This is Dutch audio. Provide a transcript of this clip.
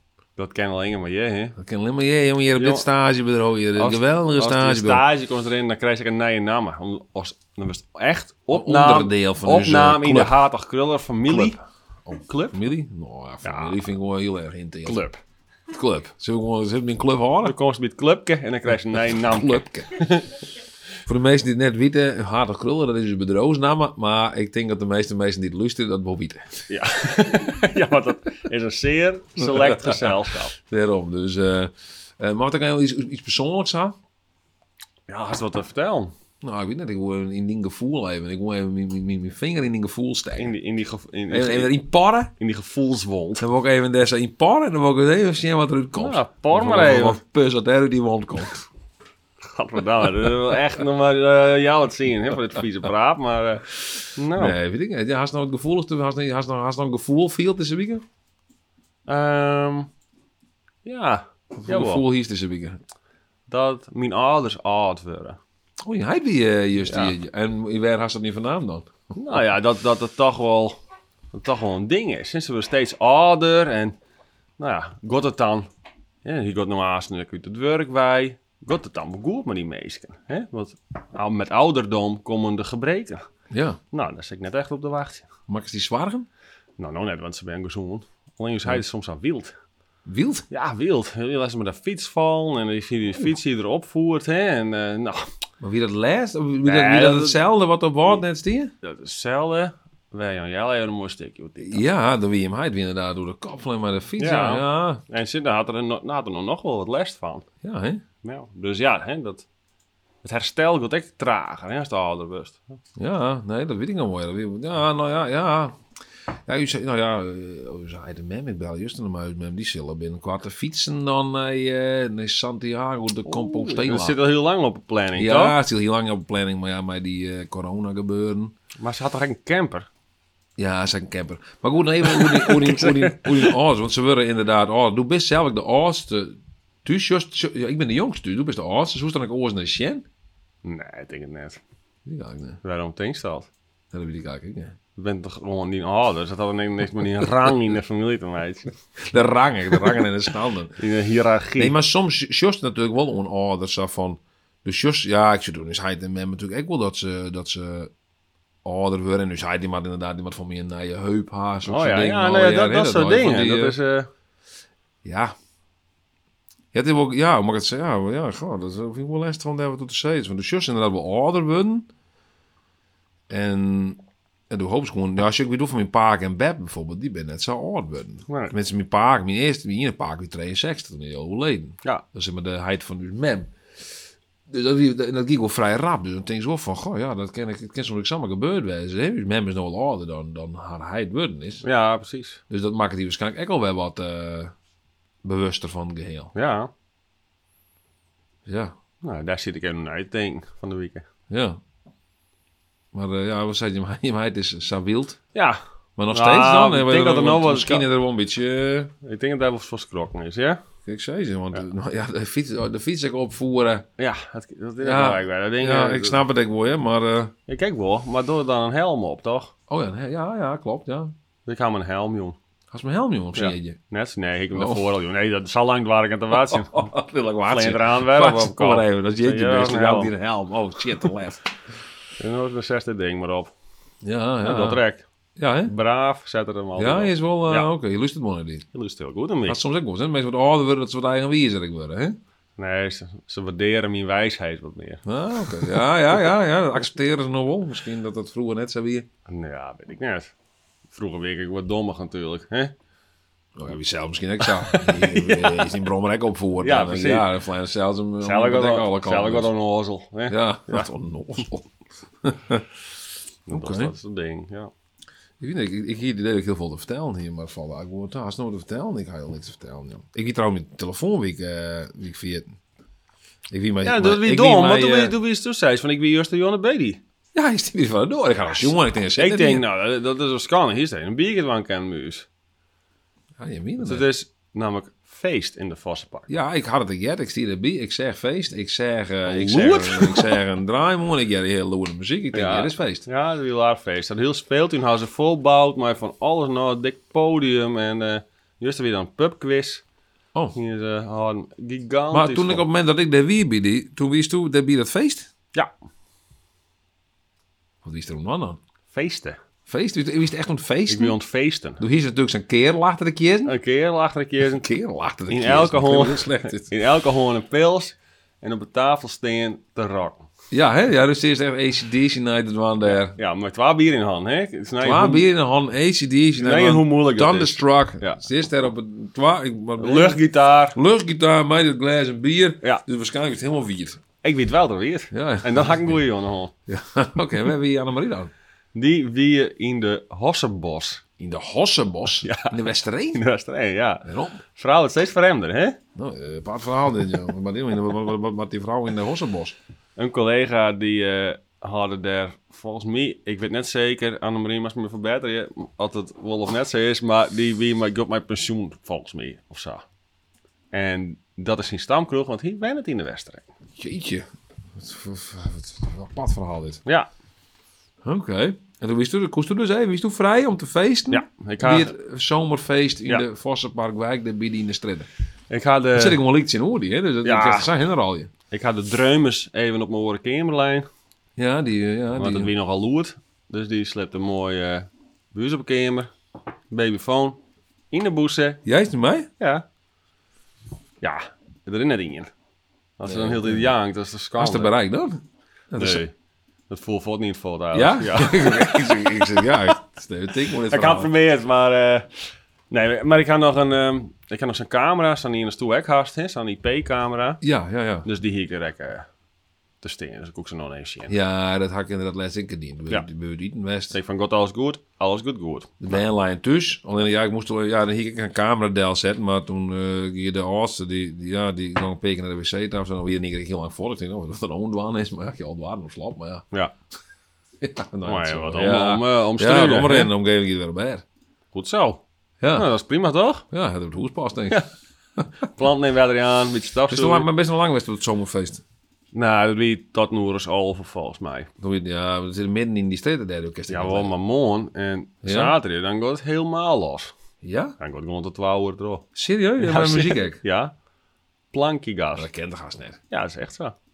Dat ken alleen maar je, hè? Dat kan alleen maar jij, jongen, hier op dit Jongen. stagebureau. Hier, een Als- geweldige Als die stagebureau. stage komt erin, dan krijg ik een nieuwe naam. Om- Als, dan was het echt opname, onderdeel van onze opname in de club. Hatig Kruller familie. Club. Oh, club? Familie? Nou, ja, familie Ja. vind ik wel heel erg inteelt. Club. Club. Zullen we gewoon zullen we een club houden? Dan komt ze bij het clubke en dan krijg je een nieuwe naam. Clubke. Voor de mensen die het net weten, harde krullen, dat is een bedrijfsnaam. Maar ik denk dat de meeste mensen die het luisteren, dat wel weten. Ja. ja, want dat is een zeer select gezelschap. Daarom. Dus, eh eh, maar wat ik heel iets, iets persoonlijks aan. Ja, had wat te vertellen. Nou, ik weet net, ik wil in die gevoel even. Ik wil even mijn- mijn mijn- mijn vinger in die gevoel steken. In die, in die, gevo- in, Even, even in, erin parren. in die gevoelswond. Dan wil ik even deze in parren. En dan wil ik eens even zien wat eruit komt. Ja, par maar Of- of- even. Of pus dat er uit die wand komt. Gadverdamme, dat wil echt nog maar eh, jou het zien, hè, voor dit vieze praat. Maar, eh, nou. Nee, weet ik niet. Ja, Had je nou het gevoel, of- had je had je nou, had je nou een gevoel viel tussen weekend? Ehm, ja, Of een Jawel. gevoel hier tussen weekend? dat mijn ouders oud werden. Oh, je heet die eh, juist Ja. hier. En waar had je dat niet vandaan dan? Nou ja, dat dat het toch wel, dat toch wel een ding is. Sinds ze worden steeds ouder en, nou ja, god het dan. Ja, je gaat nou haast natuurlijk uit het werk bij. God het dan goed met die meisjes. hè? Want nou, met ouderdom komen de gebreken. Ja. Nou, daar zit ik net echt op de wacht. Maak eens die zwargen? Nou, nou net, want ze zijn gezond. Alleen is hij soms aan wild. Wild? Ja, wild. Heel als ze met een fiets vallen en die zie je die fiets die erop voert. Hè? En eh, nou, Maar wie dat leest? Of Wie, dat, Nee, wie dat dat- hetzelfde wat op woord net stier? dat is hetzelfde. Wij Jan Jelle hebben een mooi stukje. op dit. Ja, dan wie hem heet wie inderdaad door de kop maar de fiets. Ja. Ja. Ja, En Sinter had er, no- had er nog wel wat last van. ja hè? Nou, dus ja, hè, dat, het herstel wordt echt trager hè, als de ouder wordt. Ja, nee, dat weet ik nog wel. Dat weet ik- Ja, nou ja, ja. Ja, u zei, nou ja, eh, u zei de mem, ik bel juist naar mijn mem, die zullen binnenkort te fietsen dan naar, eh, naar Santiago de Compostela. Dat zit al heel lang op de planning, ja, het zit heel lang op de planning, maar ja, met die eh, corona gebeuren. toch? Maar ze had toch echt een camper? Ja, ze is een camper. Maar goed, nou even hoe die, hoe die, hoe die, hoe die ouders, want ze worden inderdaad oud. Doe best zelf de oudste. Dus, just, ja, ik ben de jongste, dus doe best de oudste. Zo is dan ik oors naar Shen. Nee, ik denk het net. Die ga ik niet. Waarom denk je dat? Dat weet ik eigenlijk niet. Je bent toch gewoon niet ouder? Dus dat had niks niks met die rang in de familie te maken. De rangen, de rangen en de standen. In de hiërarchie. Nee, maar soms Jos natuurlijk wel een ouder zo van. Dus Jos, ja, ik zou doen. Dus hij en mem natuurlijk ook wel dat ze, dat ze ouder worden. Dus hij die maar inderdaad die maar van meer naar je heup haar. Oh ja, Nou, ja, nee, dat, dat soort dingen. Dat is, eh, Ja. Ja, het is ook, ja, mag ik het zeggen? Ja, maar ja goh, dat vind ik wel lastig van daar wat tot de steeds. Want de zus inderdaad wel ouder worden. En, en toen hoop ik gewoon... Ja, als ik weer doe van mijn paak en Beb bijvoorbeeld, die ben net zo oud worden. Nee. Mensen, mijn paak, mijn eerste, mijn ene paak, die 62, toen is hij overleden. ja, Dat is maar de heid van uw mem. Dus dat, wie- dat, en dat ging wel vrij rap. Dus dan denk ik zo van, goh, ja, dat kan, ik- dat kan soms ook samen gebeurd wezen. Hè? Uw mem is nog wel ouder dan, dan haar heid worden is. ja, precies. Dus dat maakt het hier waarschijnlijk ook al wel wat eh, bewuster van het geheel. Ja, Ja, nou, daar zit ik even naar te denken van de weekend. ja. Maar eh, ja, wat zei je, maar je meid is zo wild. Ja, Maar nog Nou, steeds dan? ik eh, denk dat er want nog wel- Misschien is er wel een beetje... ik denk dat daar wel voor skrokken is, ja? eh, Ik zei ze, want eh, nou ja, de fiets, de fiets ik opvoeren. Ja, dat, dat is Ja. ja. Dat ding, ja, eh, ik snap het ik wel, hè, maar... eh, Ik kijk wel, maar doe er dan een helm op, toch? Oh ja, nee, ja, ja, klopt, ja. Ik hou mijn helm, jong. Had ze mijn helm, jongen, op Ja. z'n je. Net? Nee, ik heb hem Oh. daarvoor al, jong. Nee, dat zal lang waar ik aan te wachten. dat wil ik waard Alleen zien. eraan wel Wacht, op mijn kom kop. maar even, dat is jeetje Ja, best. Ik een hou helm. hier een helm. Oh, shit, de left. En dan is mijn zesde ding maar op. Ja, ja. Ja, dat rekt. Ja, hè? Braaf, zet er hem al. Ja, hij is wel... eh, Ja. Oké, je lust het mooi naar dit. Je lust heel goed aan mij. Dat is soms ook wel eens, hè? Mensen wat ouder worden, oh, dat ze wat eigenwijzerig worden, hè? Nee, ze, ze waarderen mijn wijsheid wat meer. Ah, oké. Ja, ja, ja, ja. Dat accepteren ze nog wel. Misschien dat dat vroeger net zo weer... Nou ja, weet ik net. Vroeger werd ik wat dommig natuurlijk. Hè? Oh, ja, wie zelf misschien ook zo. Die Is die brommer ook opvoerd? Ja, Dan, precies. Ja, dan oh, vliegen ze zelfs om, om Zelf ik de dek alle wat kanten. zelf ik wat onnozel. Hè? Ja, wat onnozel. Dat, was- Oké. dat is het ding, ja. Ik weet niet, ik, ik hier die deed ik heel veel te vertellen hier, maar vallen. Ik word haast nooit te vertellen. Ik ga heel niks te vertellen. joh. Ik hier trouwens mijn telefoon wie ik, eh wie ik vier. Ik wie mijn, Ja, mijn- dat is ik dom. mijn, Want toen eh, wie- toen wie is toen zei ze van ik ben juist de Jonne Baby. Ja, ik stiep hier van door. Ik ga als jongen. Ik denk, Ah, Ik denk, nou, dat- dat is een scan. Hier staat een biertje aan een muus. Ja, nou- Ah, je meent het. Dus Het is namelijk feest in de Vossenpark. Ja, ik had het een jet. Ik stier erbij. Ik zeg feest. Ik zeg, eh ik, Loerd. zeg ik zeg een draaimoen. Ik jij heel loerde muziek. Ik denk, Ja. ja, dit is feest. Ja, dat is heel aardig feest. Dat heel speelt toen hadden ze volbouwd, maar van alles naar het dik podium. En eh juist weer dan een pubquiz. Oh. Hier ze hadden gigantisch. Maar toen van- ik op het moment dat ik daar weer bij die, toen wist toen dat bij dat feest. Ja, Wat wist er om dan dan? feesten. Feest? Wist wist echt om het Ik feest? wil feesten. Toen hier is natuurlijk zo'n kerel achter de kiezen. Een kerel achter een keer. Een kerel achter de In kiezen. elke Ik vind hoorn. het heel slecht. dit. In elke hoorn een pils. En op de tafel staan te rocken. Ja, hè? Ja, dus eerst echt ACDC night. Dat waren daar. Ja, met twee bier in de hand, hè? Het is nou Twa hoe- bier in de hand, ACDC night. Nee, hoe moeilijk dat is. Thunderstruck. Ja. Ze is daar op een... Twa, ik, maar- Luchtgitaar. Luchtgitaar, mij dat glas en bier. Ja. Dus waarschijnlijk is het helemaal wierd. Ik weet wel dat weer. Ja. En dan hak ik een goeie aan de hand. Ja, oké, we hebben hier Annemarie dan. Die wie in de Hossenbos. In de Hossenbos, in de Westereen. In de Westeree, ja. Waarom? Vrouw, het steeds vreemder, hè? Nou, eh, een paar verhaal dit, joh. Maar die- wat- wat- wat- Wat die vrouw in de Hossenbos. Een collega die eh, hadden daar volgens mij, ik weet net zeker, Annemarie mag me verbeteren, als het wel of net zo is, maar die wie maar got mijn pensioen volgens mij of zo. En dat is geen stamkroeg, want hier ben het in de Westerling. Jeetje. Wat, wat, wat, wat een pad verhaal dit. Ja, Oké. En toen wist u, koest u dus even, wist u vrij om te feesten? ja. Ik ga, Weer zomerfeest in Ja. de Vossenparkwijk, daar bieden in de stredden. ik ga Dat zit ik de, wel iets in oordie, hè? Dus dat, Ja. dat, dat zijn er al je. ik ga de dreumers even op mijn oren Kimberlijn, Ja, die... eh, Ja, want die het wie nogal loert. Dus die slept een mooie eh buis op de kamer, babyfoon, in de boezem. Jij is het mij? Ja. Ja, erin net in. Als ze dan heel de jankt, dat is de Als dat schande. bereikt dan. Dat is- Nee. Dat voelt voort niet voor daar. Ja? dus- ja. ik zeg, ik zeg, ja, het is ik moet ik had het dit verhaal. geprobeerd, maar... eh, nee, maar ik had nog een... ehm, ik had nog zo'n camera, staan hier in de stoel hekhaast, hè. Zo'n IP-camera. Ja, ja, ja. Dus die hier kan ik eh, te steken. Dus ik ook ze nog eens zien. Ja, dat had ik inderdaad laatst ik gedaan. Ja. Ja. Bij het West. Ik van, god, alles goed? Alles goed, goed. De bandlijn thuis. Alleen ja, ik moest wel- ja, dan hier ik een cameradel zetten. Maar toen eh hier de oudste, die, die, ja, die ging een peken naar de wc tafel. En dan weer niet ik heel lang voor. Ik dacht, oh, dat er ondwaan is. Maar ja, je ondwaan of slap. Maar ja. Ja. ja nou, Maar het ja, is- wat om, om, eh, om ja, struinen, om hè? erin. omgeving hier weer op her. Goed zo. Ja, Nou, ja. dat is prima, toch? ja het hoes past denk ik. Plant neemt verder aan, een beetje Het is nog lang, stafstoelen. maar best nog lang geweest op het zomerfeest. Nou, dat wie tot nu is al volgens mij. Toen we- Ja, we zitten midden in die steden daar. ook kerst- Ja, wel, maar morgen en Ja? zaterdag, dan gaat het helemaal los. Ja? Dan gaat het gewoon tot 12 uur erop. Serieus? Ja, maar muziek ook. Ja. Maar Plankiegas. dat kent de gast net. Ja, dat is echt zo.